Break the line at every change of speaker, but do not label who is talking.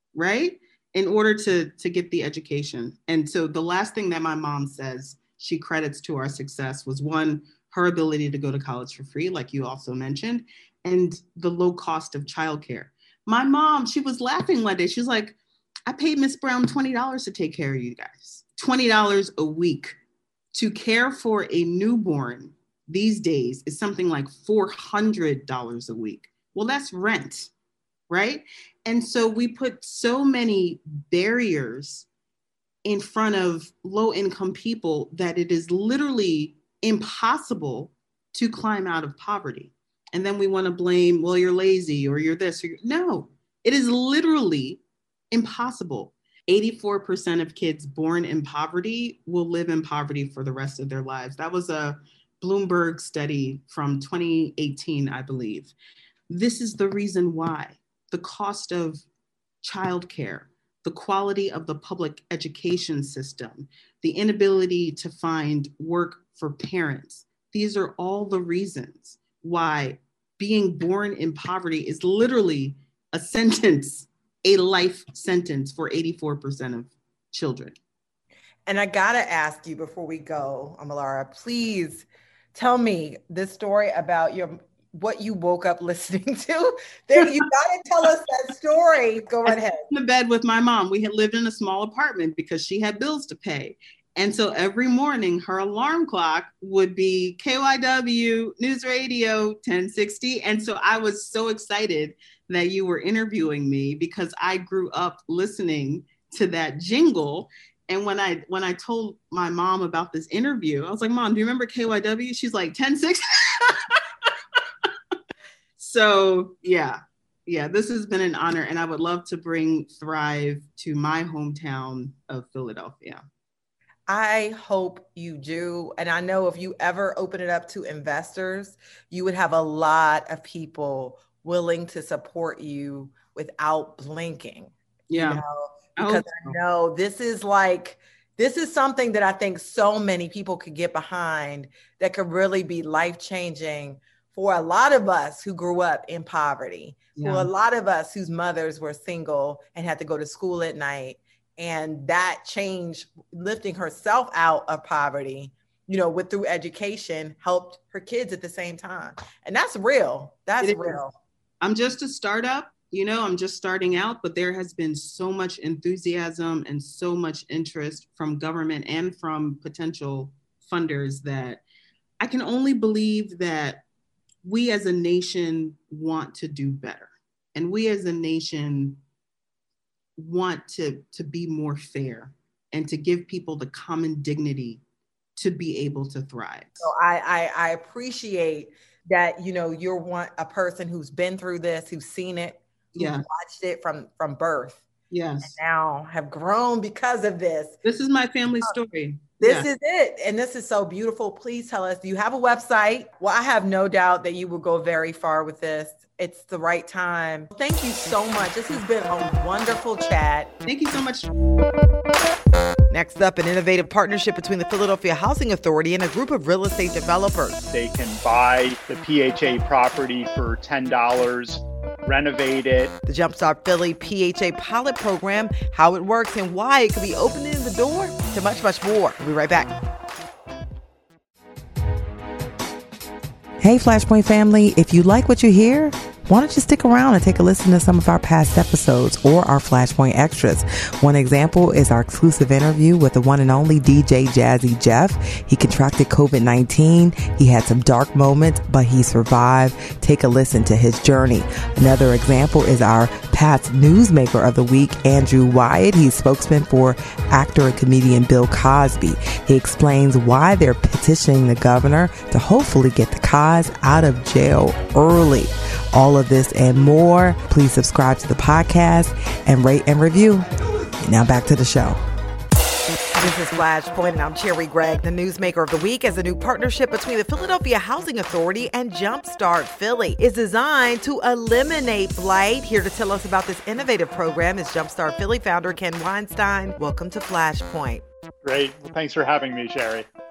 right? In order to, to get the education. And so the last thing that my mom says she credits to our success was one, her ability to go to college for free, like you also mentioned, and the low cost of childcare. My mom, she was laughing one day. She was like, I paid Miss Brown $20 to take care of you guys, $20 a week to care for a newborn these days is something like $400 a week. Well, that's rent, right? And so we put so many barriers in front of low income people that it is literally impossible to climb out of poverty and then we want to blame, well, you're lazy or you're this. Or you're... No, it is literally impossible. 84% of kids born in poverty will live in poverty for the rest of their lives. That was a Bloomberg study from 2018, I believe. This is the reason why the cost of childcare, the quality of the public education system, the inability to find work for parents, these are all the reasons why being born in poverty is literally a sentence, a life sentence for 84% of children.
And I gotta ask you before we go, Omolara, please tell me this story about your what you woke up listening to. There, you gotta tell us that story. Go right ahead.
In the bed with my mom. We had lived in a small apartment because she had bills to pay. And so every morning, her alarm clock would be KYW News Radio 1060. And so I was so excited that you were interviewing me because I grew up listening to that jingle. And when I when I told my mom about this interview, I was like, "Mom, do you remember KYW?" She's like, "1060." so yeah, yeah, this has been an honor, and I would love to bring Thrive to my hometown of Philadelphia.
I hope you do. And I know if you ever open it up to investors, you would have a lot of people willing to support you without blinking.
Yeah.
You know? Oh, because I, I know this is like, this is something that I think so many people could get behind that could really be life changing for a lot of us who grew up in poverty, yeah. for a lot of us whose mothers were single and had to go to school at night. And that change lifting herself out of poverty you know with through education helped her kids at the same time. And that's real. That's real.
I'm just a startup you know i'm just starting out but there has been so much enthusiasm and so much interest from government and from potential funders that i can only believe that we as a nation want to do better and we as a nation want to to be more fair and to give people the common dignity to be able to thrive.
So I, I, I appreciate that you know you're one a person who's been through this, who's seen it, yeah. watched it from from birth.
Yes.
And now have grown because of this.
This is my family uh, story.
This yeah. is it. And this is so beautiful. Please tell us, do you have a website? Well, I have no doubt that you will go very far with this it's the right time. Thank you so much. This has been a wonderful chat.
Thank you so much.
Next up, an innovative partnership between the Philadelphia Housing Authority and a group of real estate developers.
They can buy the PHA property for $10, renovate it.
The Jumpstart Philly PHA pilot program, how it works, and why it could be opening the door to much, much more. We'll be right back. Hey, Flashpoint family, if you like what you hear, why don't you stick around and take a listen to some of our past episodes or our Flashpoint extras? One example is our exclusive interview with the one and only DJ Jazzy Jeff. He contracted COVID 19. He had some dark moments, but he survived. Take a listen to his journey. Another example is our Pat's Newsmaker of the Week, Andrew Wyatt. He's spokesman for actor and comedian Bill Cosby. He explains why they're petitioning the governor to hopefully get the Cos out of jail early. All of this and more. Please subscribe to the podcast and rate and review. Now back to the show. This is Flashpoint, and I'm Cherri Gregg. The newsmaker of the week as a new partnership between the Philadelphia Housing Authority and Jumpstart Philly is designed to eliminate blight. Here to tell us about this innovative program is Jumpstart Philly founder Ken Weinstein. Welcome to Flashpoint.
Great. Well, thanks for having me, Cherri.